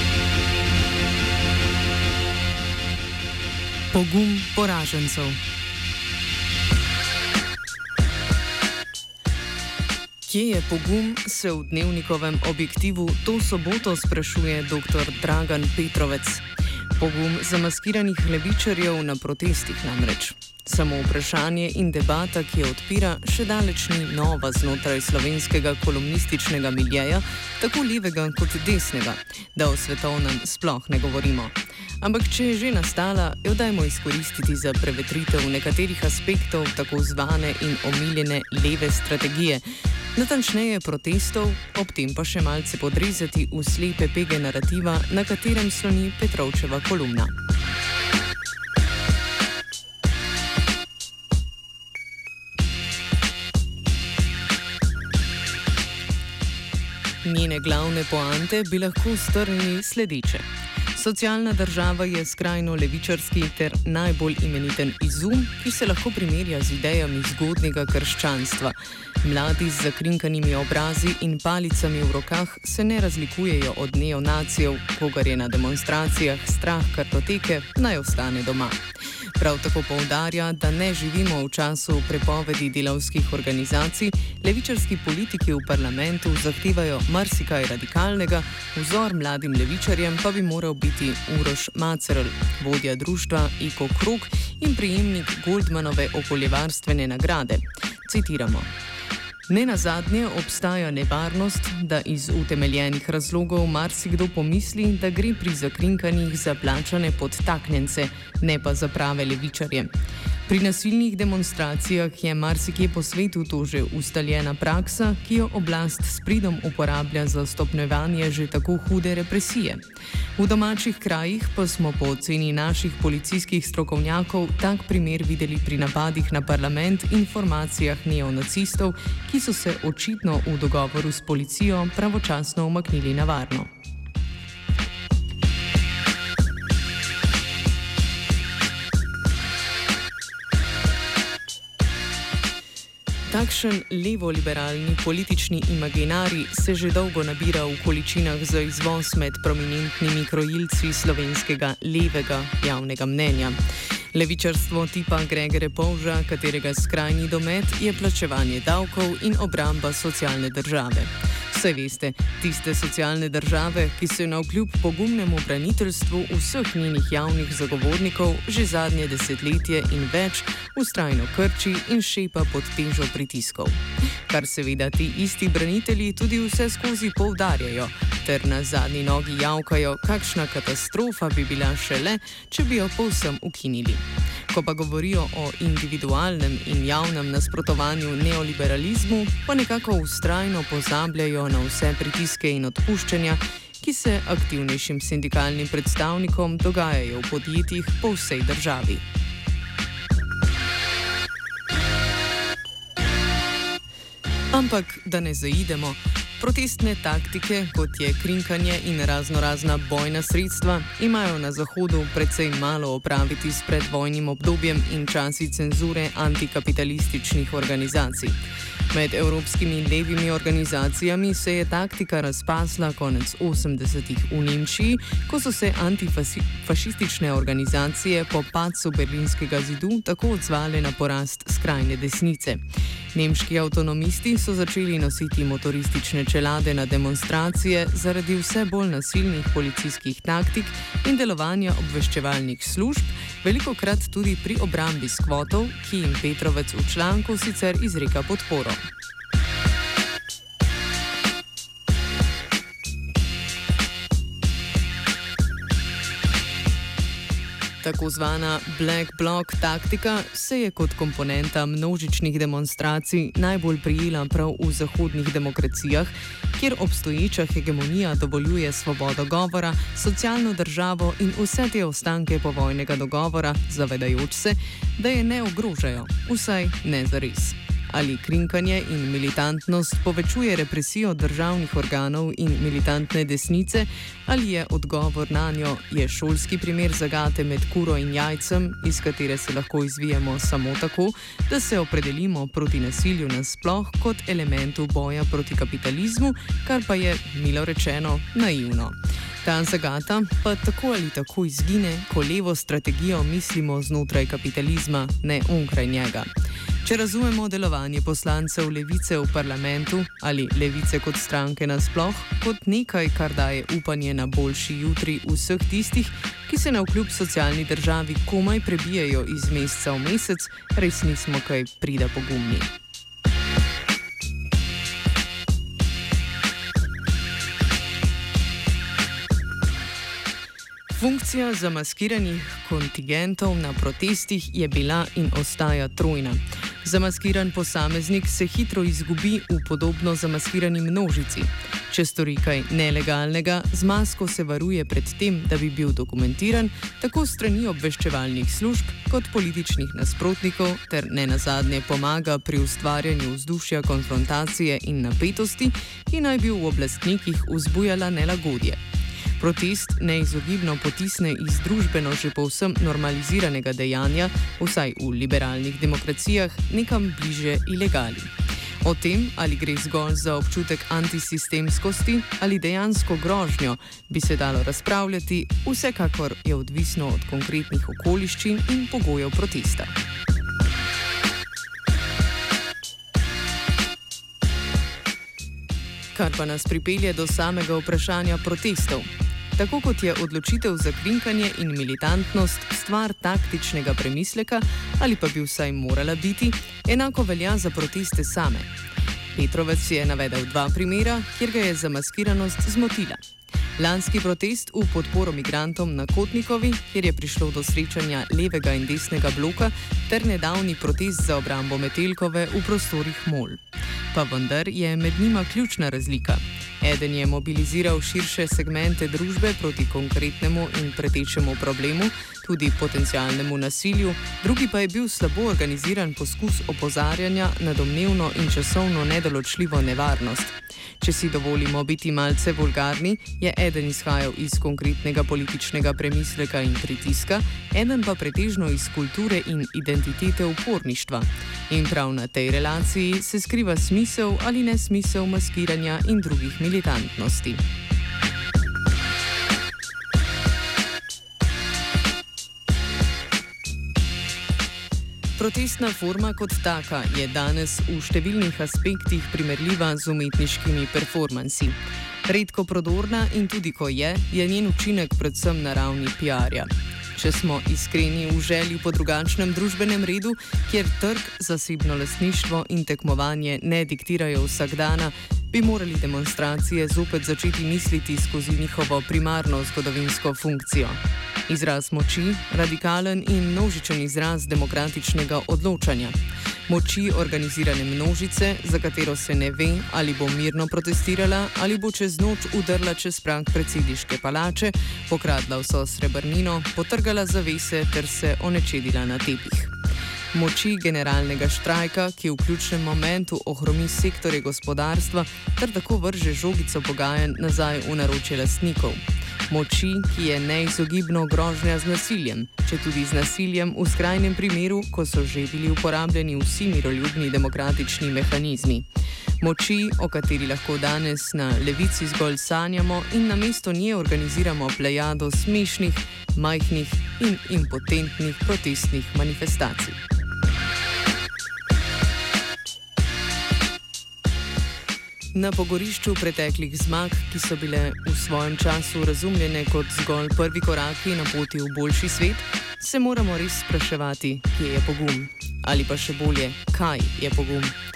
Pogum poražencev. Kje je pogum, se v dnevnikovem objektivu to soboto sprašuje dr. Dragan Petrovec. Pogum zamaskiranih levičarjev na protestih namreč. Samo vprašanje in debata, ki jo odpira, še daleč ni nova znotraj slovenskega kolumnističnega miljeja, tako levega kot desnega, da o svetovnem sploh ne govorimo. Ampak, če je že nastala, jo dajmo izkoristiti za prevetritev nekaterih aspektov tako zvane in omiljene leve strategije. Natančneje protestov, ob tem pa še malce podrezati v slepe pege narativa, na katerem sloni Petrovčeva kolumna. Njene glavne poante bi lahko strnili sledeče. Socialna država je skrajno levičarski ter najbolj imeniten izum, ki se lahko primerja z idejami zgodnega krščanstva. Mladi z zakrinkanimi obrazi in palicami v rokah se ne razlikujejo od neonacijev, kogar je na demonstracijah strah kartoteke, naj ostane doma. Prav tako povdarja, da ne živimo v času prepovedi delavskih organizacij, levičarski politiki v parlamentu zahtevajo marsikaj radikalnega, vzor mladim levičarjem pa bi moral biti Uroš Macerl, vodja društva Iko Krug in prijemnik Goldmanove okoljevarstvene nagrade. Citiramo. Ne na zadnje obstaja nevarnost, da iz utemeljenih razlogov marsikdo pomisli, da gre pri zakrinkanjih za plačane podtaknjence, ne pa za prave levičarje. Pri nasilnih demonstracijah je marsikje po svetu to že ustaljena praksa, ki jo oblast s pridom uporablja za stopnjevanje že tako hude represije. V domačih krajih pa smo po oceni naših policijskih strokovnjakov tak primer videli pri napadih na parlament in formacijah neonacistov, ki so se očitno v dogovoru s policijo pravočasno umaknili na varno. Takšen levo-liberalni politični imaginari se že dolgo nabira v količinah za izvoz med prominentnimi krojilci slovenskega levega javnega mnenja. Levičarstvo tipa Gregore Povža, katerega skrajni domet je plačevanje davkov in obramba socialne države. Vse veste, tiste socialne države, ki so na vkljub pogumnemu braniteljstvu vseh njenih javnih zagovornikov že zadnje desetletje in več ustrajno krči in šepa pod težo pritiskov. Kar seveda ti isti branitelji tudi vse skozi poudarjajo, ter na zadnji nogi javkajo, kakšna katastrofa bi bila šele, če bi jo povsem ukinili. Ko pa govorijo o individualnem in javnem nasprotovanju neoliberalizmu, pa nekako ustrajno pozabljajo na vse pritiske in odpuščanja, ki se aktivnejšim sindikalnim predstavnikom dogajajo v podjetjih po vsej državi. Ampak da ne zaidemo, Protestne taktike, kot je krinkanje in razno razna bojna sredstva, imajo na Zahodu precej malo opraviti s predvojnim obdobjem in časi cenzure antikapitalističnih organizacij. Med evropskimi levimi organizacijami se je taktika razpasla konec 80-ih v Nemčiji, ko so se antifašistične organizacije po padcu berlinskega zidu tako odzvale na porast skrajne desnice. Nemški avtonomisti so začeli nositi motoristične čelade na demonstracije zaradi vse bolj nasilnih policijskih taktik in delovanja obveščevalnih služb, veliko krat tudi pri obrambi skvotov, ki jim Petrovec v članku sicer izreka podporo. Tako zvana Black Bloc taktika se je kot komponenta množičnih demonstracij najbolj prijela prav v zahodnih demokracijah, kjer obstoječa hegemonija dovoljuje svobodo govora, socialno državo in vse te ostanke povojnega dogovora, zavedajoč se, da je ne ogrožajo, vsaj ne za res. Ali krinkanje in militantnost povečuje represijo državnih organov in militantne desnice, ali je odgovor na njo je šolski primer zagate med kuro in jajcem, iz katere se lahko izvijemo samo tako, da se opredelimo proti nasilju nasploh kot elementu boja proti kapitalizmu, kar pa je, milo rečeno, naivno. Ta zagata pa tako ali tako izgine, ko levo strategijo mislimo znotraj kapitalizma, ne onkraj njega. Če razumemo delovanje poslancev levice v parlamentu ali levice kot stranke nasploh kot nekaj, kar daje upanje na boljši jutri vseh tistih, ki se na vkljub socialni državi komaj prebijajo iz meseca v mesec, res nismo kaj prida pogumni. Funkcija zamaskiranih kontingentov na protestih je bila in ostaja trojna. Zamaskiran posameznik se hitro izgubi v podobno zamaskirani množici. Če stori kaj nelegalnega, z masko se varuje pred tem, da bi bil dokumentiran tako strani obveščevalnih služb kot političnih nasprotnikov, ter ne nazadnje pomaga pri ustvarjanju vzdušja konfrontacije in napetosti, ki naj bi v oblastnikih vzbujala nelagodje. Protest neizogibno potisne iz družbeno že povsem normaliziranega dejanja, vsaj v liberalnih demokracijah, nekam bliže ilegali. O tem, ali gre zgolj za občutek antisistemskosti ali dejansko grožnjo, bi se dalo razpravljati, vsekakor je odvisno od konkretnih okoliščin in pogojev protesta. Kar pa nas pripelje do samega vprašanja protestov. Tako kot je odločitev za krinkanje in militantnost stvar taktičnega premisleka, ali pa bi vsaj morala biti, enako velja za proteste same. Petrovec je navedel dva primera, kjer ga je zamaskiranost zmotila. Lanski protest v podporo migrantom na Kotnikovi, kjer je prišlo do srečanja levega in desnega bloka, ter nedavni protest za obrambo Metelkove v prostorih Mol. Pa vendar je med njima ključna razlika. Eden je mobiliziral širše segmente družbe proti konkretnemu in pretečemu problemu, tudi potencialnemu nasilju, drugi pa je bil slabo organiziran poskus opozarjanja na domnevno in časovno nedoločljivo nevarnost. Če si dovolimo biti malce vulgarni, je eden izhajal iz konkretnega političnega premisleka in pritiska, eden pa pretežno iz kulture in identitete uporništva. In prav na tej relaciji se skriva smisel ali nesmisel maskiranja in drugih militantnosti. Protestna forma kot taka je danes v številnih aspektih primerljiva z umetniškimi performansi. Redko prodorna in tudi ko je, je njen učinek predvsem na ravni PR-ja. Če smo iskreni v želji po drugačnem družbenem redu, kjer trg, zasebno lasništvo in tekmovanje ne diktirajo vsak dan, bi morali demonstracije zopet začeti misliti skozi njihovo primarno zgodovinsko funkcijo. Izraz moči, radikalen in množičen izraz demokratičnega odločanja. Moči organizirane množice, za katero se ne ve, ali bo mirno protestirala ali bo čez noč udrla čez prank predsedniške palače, pokradla vso srebrnino, potrgala zavese ter se onečedila na tepih moči generalnega štrajka, ki v ključnem momentu ohromi sektore gospodarstva ter tako vrže žogico pogajanj nazaj v naročje lastnikov. Moči, ki je neizogibno grožnja z nasiljem, če tudi z nasiljem v skrajnem primeru, ko so že bili uporabljeni vsi miroljubni demokratični mehanizmi. Moči, o kateri lahko danes na levici zgolj sanjamo in na mesto nje organiziramo plejado smešnih, majhnih in impotentnih protestnih manifestacij. Na pogorišču preteklih zmag, ki so bile v svojem času razumljene kot zgolj prvi koraki na poti v boljši svet, se moramo res spraševati, kje je pogum. Ali pa še bolje, kaj je pogum.